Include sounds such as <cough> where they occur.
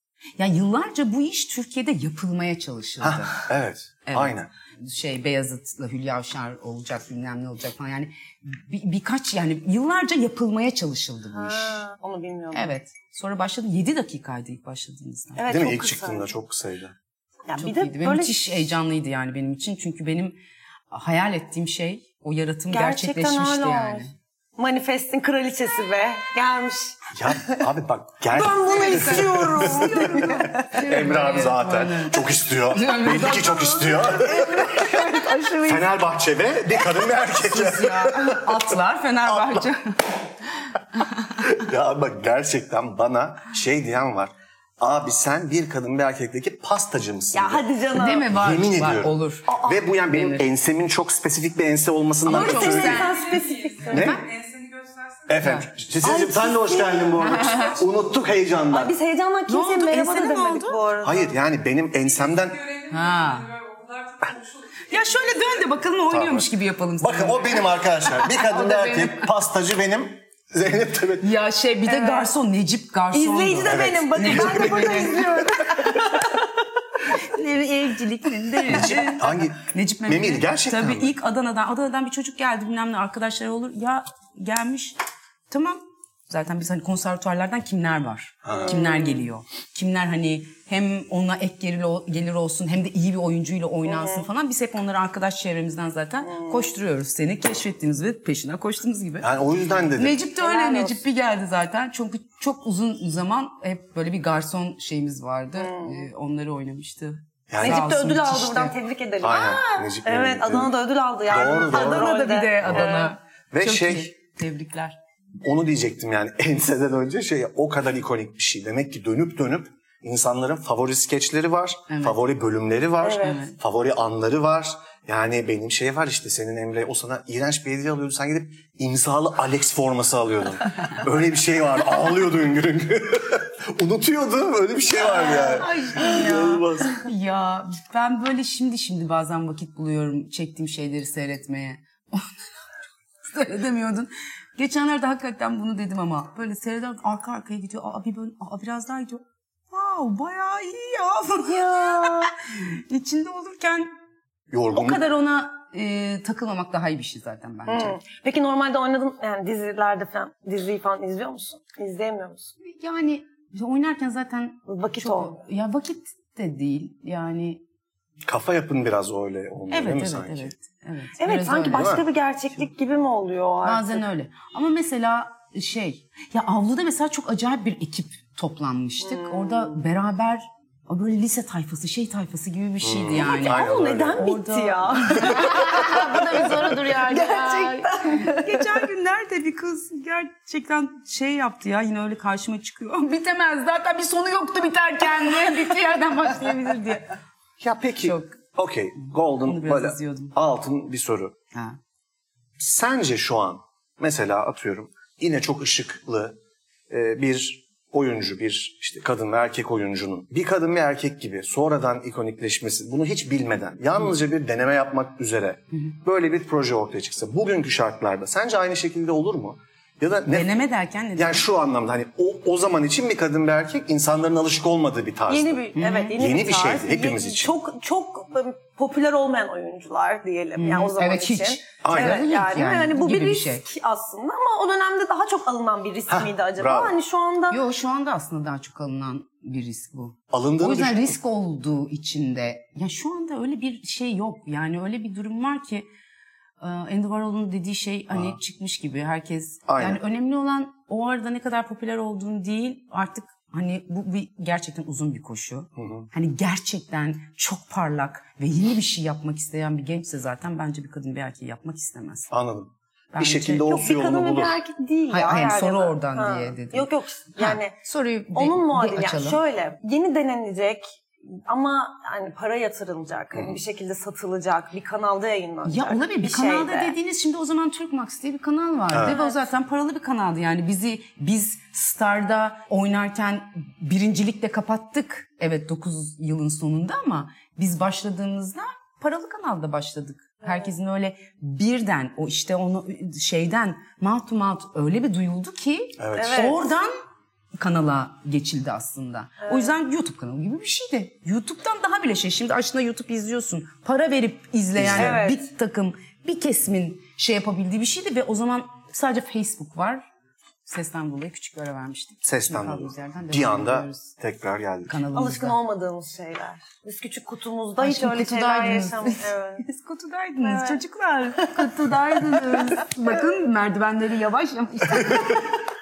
Ya yıllarca bu iş Türkiye'de yapılmaya çalışıldı. Ha, <laughs> evet. Aynen. şey Beyazıt'la Hülya Avşar olacak bilmem ne olacak falan yani bir- birkaç yani yıllarca yapılmaya çalışıldı bu iş. Ha, onu bilmiyorum. Evet. Sonra başladı 7 dakikaydı ilk başladığımızda. Evet, Değil mi? çok İlk kısa. çıktığında çok kısaydı. Ya Çok bir de iyiydi ve böyle müthiş heyecanlıydı yani benim için. Çünkü benim hayal ettiğim şey o yaratım gerçekten gerçekleşmişti öyle yani. yani. Manifestin kraliçesi be. Gelmiş. Ya abi bak gel. Ben bunu istiyorum. Emre abi zaten çok istiyor. Yani Belli ki çok istiyor. Aşırı iyi. Fenerbahçe'de bir kadın bir erkek. Ya, atlar Fenerbahçe. ya bak gerçekten bana şey diyen var. Abi sen bir kadın bir erkekteki pastacı mısın? ya diyor. hadi canım. Değil mi? Var, Yemin var, ediyorum. olur. Ve bu yani benim Denir. ensemin çok spesifik bir ense olmasından Ama çok ötürü Senin güzel. değil. sen spesifiksin. Ne? Efendim. Sizin sen de hoş geldin bu arada. <laughs> Unuttuk heyecandan. Ay biz heyecanla kimseye oldu? merhaba da Ensene ne demedik oldu? bu arada. Hayır yani benim ensemden... Ha. Ya şöyle dön de bakalım oynuyormuş gibi yapalım. Bakın o benim arkadaşlar. Bir kadın bir da erkek pastacı benim. Zeynep tabii. Ya şey bir de garson Necip garson. İzleyici de benim. Bakın ben <laughs> de burada izliyorum. Necip, hangi? Necip Memeli. Memeli. gerçekten Tabii mi? ilk Adana'dan. Adana'dan bir çocuk geldi bilmem ne arkadaşları olur. Ya gelmiş. Tamam. Zaten biz hani konservatuarlardan kimler var? Kimler geliyor? Kimler hani hem ona ek gelir, ol- gelir olsun hem de iyi bir oyuncuyla oynansın falan. Biz hep onları arkadaş çevremizden zaten koşturuyoruz seni. Keşfettiğimiz ve peşinden koştuğumuz gibi. Yani o yüzden dedim. Necip de öyle. Helal olsun. Necip bir geldi zaten. Çünkü çok uzun zaman hep böyle bir garson şeyimiz vardı. Ee, onları oynamıştı. Yani- Sağ Hmm. Necip de olsun, ödül aldı müthişti. buradan tebrik edelim. Aynen. Necip Memeli. Evet Adana'da ödül aldı yani. Doğru, doğru. Adana'da bir de Evet. Adana. Ve Çok şey- iyi. Tebrikler. onu diyecektim yani <laughs> enseden önce şey o kadar ikonik bir şey. Demek ki dönüp dönüp insanların favori skeçleri var, Evet. favori bölümleri var, Evet. favori anları var. Yani benim şey var işte senin Emre o sana iğrenç bir hediye alıyordu sen gidip imzalı Alex forması <laughs> alıyordun. öyle bir şey vardı ağlıyordu hüngür <laughs> hüngür. Unutuyordum öyle bir şey vardı yani. Ay işte ya. İnanılmaz. ya ben böyle şimdi şimdi bazen vakit buluyorum çektiğim şeyleri seyretmeye. <laughs> Seyredemiyordun. Geçenlerde hakikaten bunu dedim ama böyle seyreden arka arkaya gidiyor. Aa bir bölüm, aa biraz daha gidiyor. Wow bayağı iyi ya. ya. <laughs> İçinde olurken o Yorgunluk. kadar ona e, takılmamak daha iyi bir şey zaten bence. Hı. Peki normalde oynadın yani dizilerde falan diziyi falan izliyor musun? İzleyemiyor musun? Yani oynarken zaten Vakit çok olmuyor. ya vakit de değil yani Kafa yapın biraz öyle olmuyor Evet değil mi evet, sanki? evet evet. Evet Biraz sanki öyle. Değil başka mi? bir gerçeklik gibi mi oluyor artık? Bazen öyle. Ama mesela şey, ya avluda mesela çok acayip bir ekip toplanmıştık. Orada beraber böyle lise tayfası, şey tayfası gibi bir şeydi yani. Aynen Ama öyle. neden bitti ya? Bu da bir sorudur <laughs> yani. Gerçekten. <laughs> Geçen gün nerede bir kız gerçekten şey yaptı ya yine öyle karşıma çıkıyor. <laughs> Bitemez zaten bir sonu yoktu biterken. <laughs> Bittiği yerden başlayabilir diye. Ya peki. Çok. Okey. Onu Golden biraz böyle izliyordum. altın bir soru. Ha. Sence şu an mesela atıyorum yine çok ışıklı e, bir oyuncu, bir işte kadın ve erkek oyuncunun bir kadın ve erkek gibi sonradan ikonikleşmesi bunu hiç bilmeden yalnızca bir deneme yapmak üzere böyle bir proje ortaya çıksa bugünkü şartlarda sence aynı şekilde olur mu? Ya da ne, Deneme derken ne yani demek? şu anlamda hani o, o zaman için bir kadın ve erkek insanların alışık olmadığı bir tarzda. Yeni bir evet yeni, Yeni bir tarz. şeydi hepimiz Yeni- için. Çok çok e, popüler olmayan oyuncular diyelim yani o zaman Evet, hiç. için. Aynen. Evet, yani, Yani yani bu gibi bir bir risk şey. aslında ama o dönemde daha çok alınan bir risk Hah, miydi acaba? bravo. Hani şu anda Yo şu anda aslında daha çok alınan bir risk bu. Alındığını o yüzden düşündün mü? risk olduğu içinde ya şu anda öyle bir şey yok. Yani öyle bir durum var ki e, Andy Warhol'un dediği şey hani çıkmış gibi herkes. Aynen. Yani önemli olan o arada ne kadar popüler olduğun değil artık hani bu bir gerçekten uzun bir koşu. Hani gerçekten çok parlak ve yeni bir şey yapmak isteyen bir gençse zaten bence bir kadın bir erkeği yapmak istemez. Anladım. bir Bence- şekilde o yok su bir yolunu kadın ve bulur. bir erkek değil Hayır, ya. hayır, yani. soru oradan diye dedim. Yok yok yani Ha, soruyu bir- onun bir muadili yani açalım. şöyle yeni denenecek ama yani para yatırılacak hani bir şekilde satılacak bir kanalda yayınlanacak. şey Ya olabilir. Bir, kanalda şeyde. dediğiniz şimdi o zaman Türkmax diye bir kanal vardı ve o zaten paralı bir kanaldı. Yani bizi biz Star'da oynarken birincilikle kapattık. Evet 9 yılın sonunda ama biz başladığımızda paralı kanalda başladık. Herkesin öyle birden o işte onu şeyden mouth to mouth öyle bir duyuldu ki Evet. Evet. oradan kanala geçildi aslında. O yüzden YouTube kanalı gibi bir şeydi. YouTube'dan daha bile şey. Şimdi aslında YouTube izliyorsun. Para verip izleyen Evet. bir takım bir kesimin şey yapabildiği bir şeydi ve o zaman sadece Facebook var. Sesten dolayı küçük bir ara vermiştik. Sesten Şimdi dolayı. kaldığımız yerden Bir devam anda ediyoruz tekrar geldik. kanalımızda. Alışkın olmadığımız şeyler. Biz küçük kutumuzda hiç Aşkım, öyle şeyler kutudaydınız. <laughs> yaşamadık. Evet. Biz <laughs> kutudaydınız çocuklar. Kutudaydınız. Bakın merdivenleri yavaş yavaş.